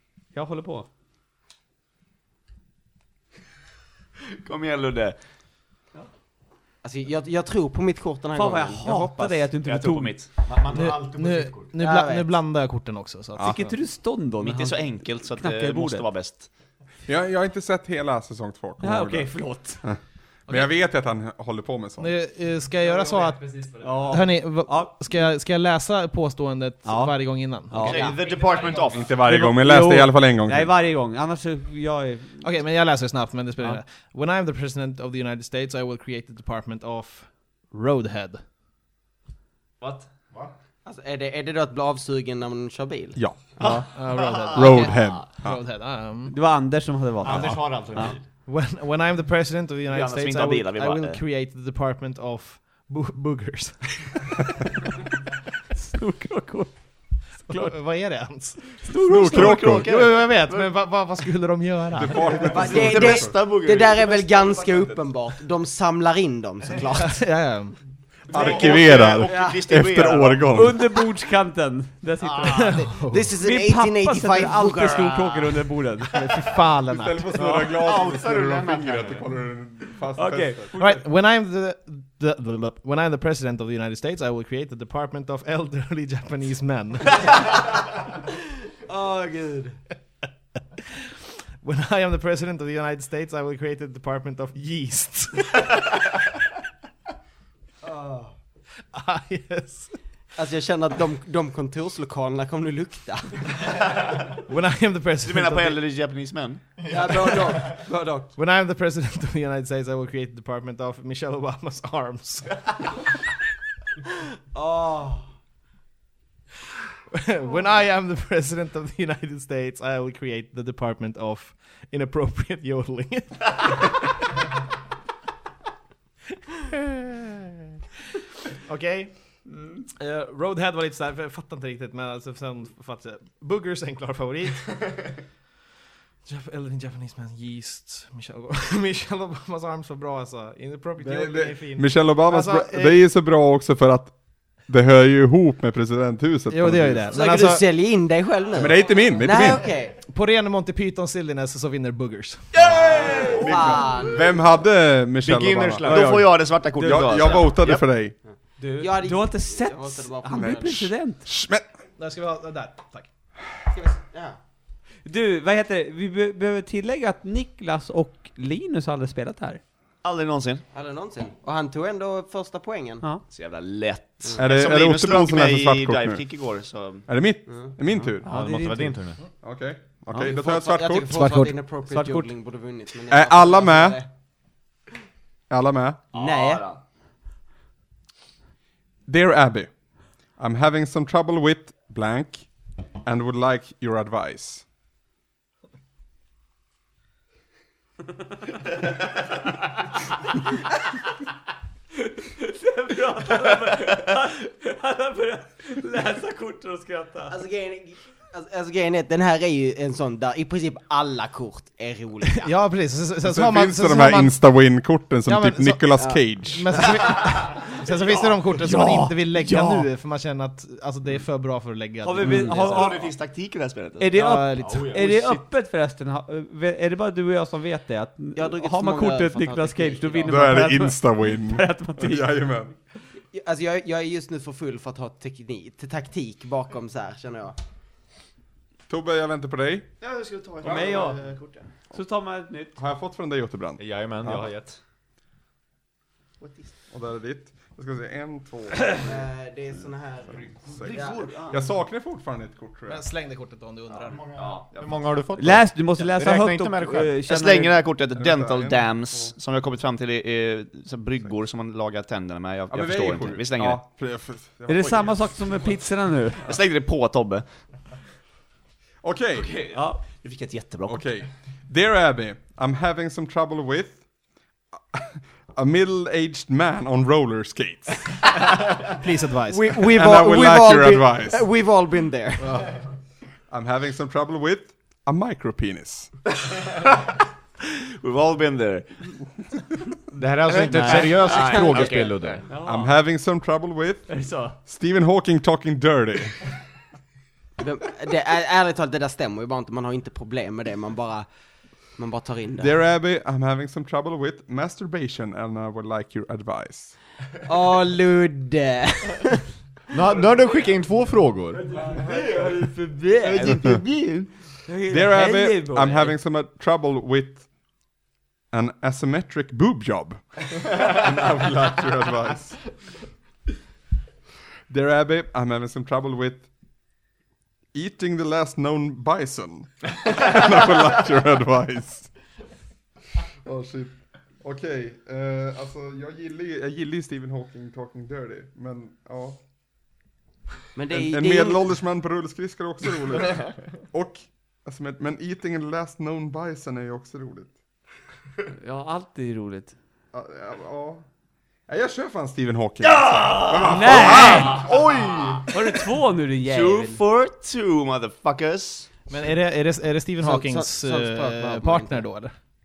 jag håller på. Kom igen Ludde. Alltså jag, jag tror på mitt kort den här Fan vad jag gången. hatar dig att du inte Jag tror på tog mitt. Man, man tar Nu, alltid på nu, sitt kort. nu, Jag bla, vet. nu blandar jag korten också. Så att, Fick inte du stånd då? när Mitt är han- så enkelt så att knackar i det bordet. måste vara bäst. Jag, jag har inte sett hela säsong två. kommer Ja, jag ihåg Okej, det. förlåt. Men jag vet att han håller på med sånt. Nu, eh, Ska jag göra så att... Ja. Hörni, va- ska, jag, ska jag läsa påståendet Ja. varje gång innan? Ja. Okej, The Department of. Inte varje gång, men jag läste i alla fall en gång Nej, till. varje gång. Annars så, jag är... Okej, men jag läser snabbt, men det spelar ingen Ja. roll. When I am the president of the United States I will create the department of Roadhead. What? Alltså, är, det, är det då att bli avsugen när man kör bil? Ja. Ah, roadhead. Roadhead. Ah, Roadhead, ah, mm. Det var Anders som hade valt Anders det. har alltså en bil. When, when I am the president of the Vi United andra som States inte I har will, bilar, vi I bara, will eh. create the department of bo- boogers. Vad är det ens? Snorkråkor. Jo, jo, jag vet, men vad- vad- vad skulle de göra? Va, Det, det, det, där är väl ganska uppenbart. De samlar in dem såklart. Ja, ja. Arkiverar. Och distribuerar. Efter årgång. Under bordskanten! Där sitter This is an Min pappa sätter Ah. Alltså, 1885 alltid booger. snorkråkor under bordet. Fy fan Lennart. Istället för att snurra glaset så snurrar de fingret och kollar hur den fast Okej. fäster. Right, when I'm the, the, the when I'm the president of the United States, I will create the Department of Elderly Japanese Men. Åh gud. When I am the president of the United States, I will create the Department of Yeast. Ah, yes. Alltså jag känner att de, de kontorslokalerna kommer nu lukta. When I am the Du president. menar på of the- äldre Japanese men? Ja, både och. Både och. When I am the president of the United States, I will create the Department of Michelle Obamas arms. Ah. Åh. when I am the president of the United States, I will create the Department of Inappropriate Yodeling. Okej. Eh, Roadhead var lite såhär, för jag fattar inte riktigt men alltså, sen fattade jag. Boogers är en klar favorit. Jap- Eller en Japanese man, yeast, Michelle, Obama- Michelle Obamas arms var bra alltså. Inappropriate Det- yodeling är det- fin. Michelle Obamas, Alltså, bra- eh, det är ju så bra också för att det hör ju ihop med presidenthuset. Jo på det gör ju något det. Försöker Men alltså, du sälja in dig själv nu? vis. Men det är inte min, det är Nej inte min. okej. på ren Monty Python silliness så vinner Boogers. Fan. Vem hade Michelle Beginners Obama? luck. Då får jag det svarta kortet då, Jag, alltså. jag votade för dig. Du, Jag hade- du har inte sett... Jag måste bara- Han blir president. Sch, Men, Där ska vi ha, där, tack. Ska vi- ja. Du, vad heter det? Vi be- behöver tillägga att Niklas och Linus har aldrig spelat här. Aldrig någonsin. Hade någonsin. Och han tog ändå första poängen. Ja. Så jävla lätt. Är det- Som är det Linus Ottobron slog Eh, som läser mig i svartkort nu? divekick igår så... är det mitt? Mm. Är min tur? Ja, det det måste är vara din din tur nu. Okej, okej, då tar jag ett Fortfar- svart kort. tycker fortfarande Svart kort. Inappropriate Svart kort. juggling borde vunnit. men Är jag- alla med? Är alla med? Nej. Dear Abby, I'm having some trouble with blank and would like your advice. Läsa korten och skratta. Alltså grejen, alltså, alltså grejen är att den här är ju en sån där i princip alla kort är roliga. Ja precis, sen, sen, så har Sen man... finns sen, det så de har här Insta-win-korten som Ja, men typ så- Nicolas Cage. men sen, så, sen så finns det de korten som man Ja! inte vill lägga Ja! nu för man känner att alltså, det är för bra för att lägga. Har vi, Mm. har, Ja, har, det finns taktik i det här spelet. är det, Ja, öpp, lite. är Oh, det öppet förresten? Ha- eh, Är det bara du och jag som vet det? Att Jag har druckit har så man många kortet öl för att Niklas ha teknik Cage, då idag. vinner Då man är per det automatik. Insta-win. Per automatik. Jajamän. Alltså jag, jag är just nu för full för att ha teknik, till taktik bakom så här känner jag. Tobbe, jag väntar på dig. Ja, jag skulle ta ett mig, ja. kort. ja. Så tar man ett nytt. Har jag fått från dig Otterbrand? Jajamän, jag har gett. Och där är ditt. Då ska vi se, en, två, Eh, det är såna här... sex. Ja. Jag saknar fortfarande ett kort tror jag. Men Släng det kortet då om du undrar. Ja, jag Hur många har du fått? Läs, du måste läsa räkna högt inte med det själv. eh, Jag känner- slänger det här kortet, dental en, dams, som jag har kommit fram till är, är så här bryggor som man lagar tänderna med, jag, Ja, men jag vi är förstår ju inte. sju. Vi slänger det. Ja, för jag- för- jag Är var det på samma ingen. sak som med pizzorna nu? Jag slängde det på Tobbe. Okej, Ja. Du fick ett jättebra kort. okej. Dear Abby, I'm having some trouble with a middle-aged man on roller skates. Please advice. We, we've, And I all, we've, will like all your been, advice. eh, we've all been there. I'm having some trouble with a micropenis. We've all been there. Det här är alltså inte ett seriöst frågespel Ludde. I'm having some trouble with Är det så? Stephen Hawking talking dirty. De- det, är, ärligt talat, det där stämmer ju bara inte. Man har inte problem med det, man bara... Man bara tar in det. Dear Abby, I'm having some trouble with masturbation and I would like your advice. Åh Ludde! Nu har nu har du skickat in två frågor. There I have it. I'm having some uh, trouble with an asymmetric boob job. and I would like your advice. Dear Abby, I'm having some trouble with eating the last known bison. and I would like your advice. Oh shit. Okej, eh, alltså jag gillar, ju, jag gillar ju Stephen Hawking Talking Dirty, men ja. Men det är, En, det är en medelålders man på rullskridskor är också roligt. Och, alltså, men, men Eating and Last Known Bison är ju också roligt. Ja, allt är roligt. Ja, ja, ja. Nej, jag kör fan Stephen Hawking. alltså. Ja! Oj! Har du två nu din Two jävel? for two motherfuckers! Men är det, är det, är det Stephen Så- Hawkings så- så- eh, så- så- partner då eller?